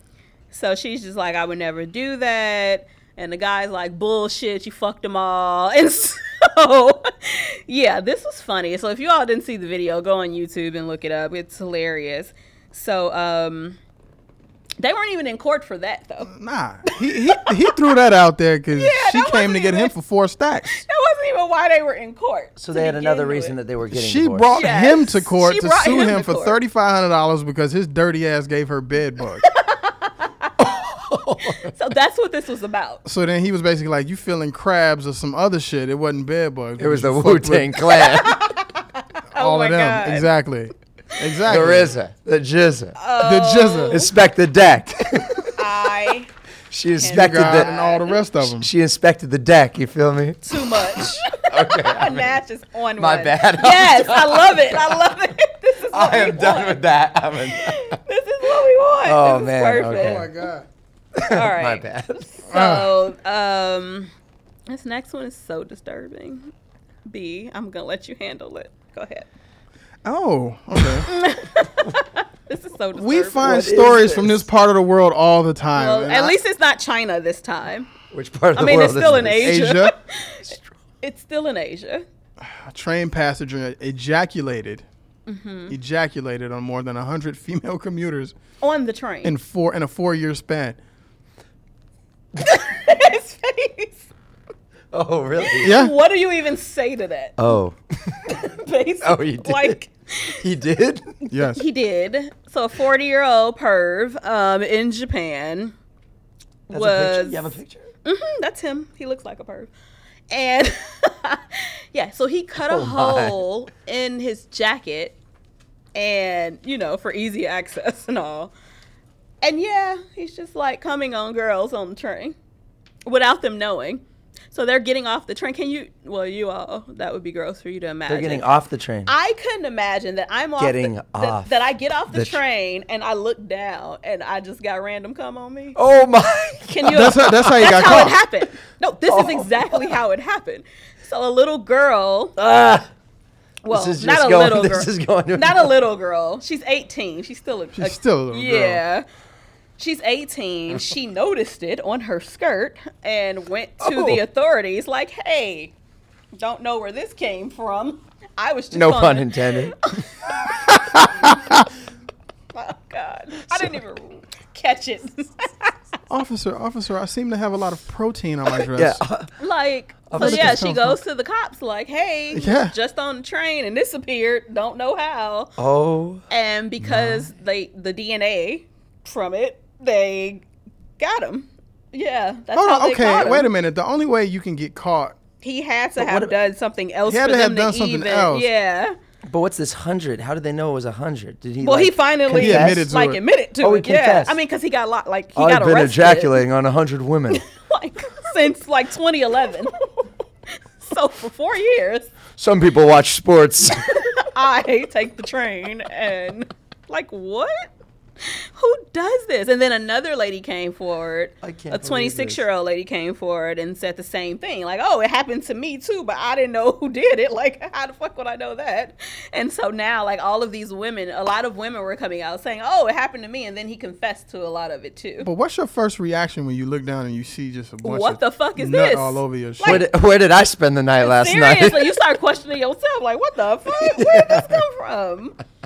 So she's just like, I would never do that. And the guy's like, bullshit, you fucked them all. And so, yeah, this was funny. So if you all didn't see the video, go on YouTube and look it up. It's hilarious. So, um, they weren't even in court for that, though. Nah, he, he, he threw that out there because she that came wasn't to get even- him for four stacks. That wasn't even why they were in court. to So they had begin another with. reason that they were getting She divorced. brought Yes. him to court She to brought sue him him, to for court. thirty five hundred dollars because his dirty ass gave her bed bugs. So that's what this was about. So then he was basically like, "You feeling crabs or some other shit? It wasn't bed bugs. It was the You Wu fucked with Tang Clan, All Oh my of them, God. exactly, the exactly. RZA, the the Jizza. Oh. jizzer, Inspect the deck. I she inspected God, and the. all the rest of them. She inspected the deck. You feel me? too much. Okay, Nash is on My one. bad. I'm Yes, I love it. I love it. This is what I we am done want. with that. I'm a- This is what we want. Oh, this man, is okay. perfect. Oh, my Oh God. Uh. All right. my bad. So, um, this next one is so disturbing. B, I'm gonna let you handle it. Go ahead. Oh, okay. This is so disturbing. we find is stories from this? this part of the world all the time. Well, and at I- least it's not China this time. Which part of I the mean, world? it's still is in this? Asia. Asia, It's still in Asia. a train passenger ejaculated, Mm-hmm. ejaculated on more than hundred female commuters On the train. in four in a four-year span. His face. Oh, really? Yeah, What do you even say to that? Oh, Basically, Oh, he did. Like, he did. yes. he did. So, a 40 year old perv um, in Japan That's a was. picture. You have a picture? Mhm, that's him. He looks like a perv. And yeah, so he cut a Oh, my. hole in his jacket and, you know, for easy access and all. And yeah, he's just like coming on girls on the train without them knowing. So they're getting off the train. Can you, well, you all, that would be gross for you to imagine. They're getting off the train. I couldn't imagine that I'm off Getting the, that- off That, I get off the, the tr- train and I look down and I just got random come on me. oh my! Can you? That's how- that's how you got how caught. it happened. No, this Oh. is exactly how it happened. So a little girl. uh, Ah, Well, is just not a going- little girl. this is going to- not a little girl. She's 18. She's still a. She's still a little girl. Yeah. She's 18. She noticed it on her skirt and went to the Oh. authorities like, "Hey, don't know where this came from. I was just no on pun the- intended. Oh God, I didn't even catch it. Officer, officer, I seem to have a lot of protein on my dress. yeah. uh, like so where did yeah this she come from? goes to the cops like hey Yeah. Uh, just on the train and disappeared don't know how Oh, and because they the dna from it they got him yeah that's Hold how on, they Oh, okay, caught him. wait a minute. The only way you can get caught, he had to have what- done something else He had for to have them done to something even else. yeah but what's this hundred? How did they know it was a hundred? Did he? well like, he finally He admitted to like it. admitted to Oh, he it yeah confessed. i mean because he got a lot like he Oh, I've got been arrested ejaculating on a hundred women. like since like 2011 so for four years Some people watch sports. I take the train and like what? Who does this? And then another lady came forward. I can't a believe 26 year old lady came forward and said the same thing. Like, oh, it happened to me too, but I didn't know who did it. Like, how the fuck would I know that? And so now, like, all of these women, a lot of women were coming out saying, oh, it happened to me. And then he confessed to a lot of it too. but what's your first reaction when you look down and you see just a bunch What of the fuck is nut this? all over your shit? where, did, where did I spend the night last Seriously, night? you start questioning yourself. Like, what the fuck? Where did this come from?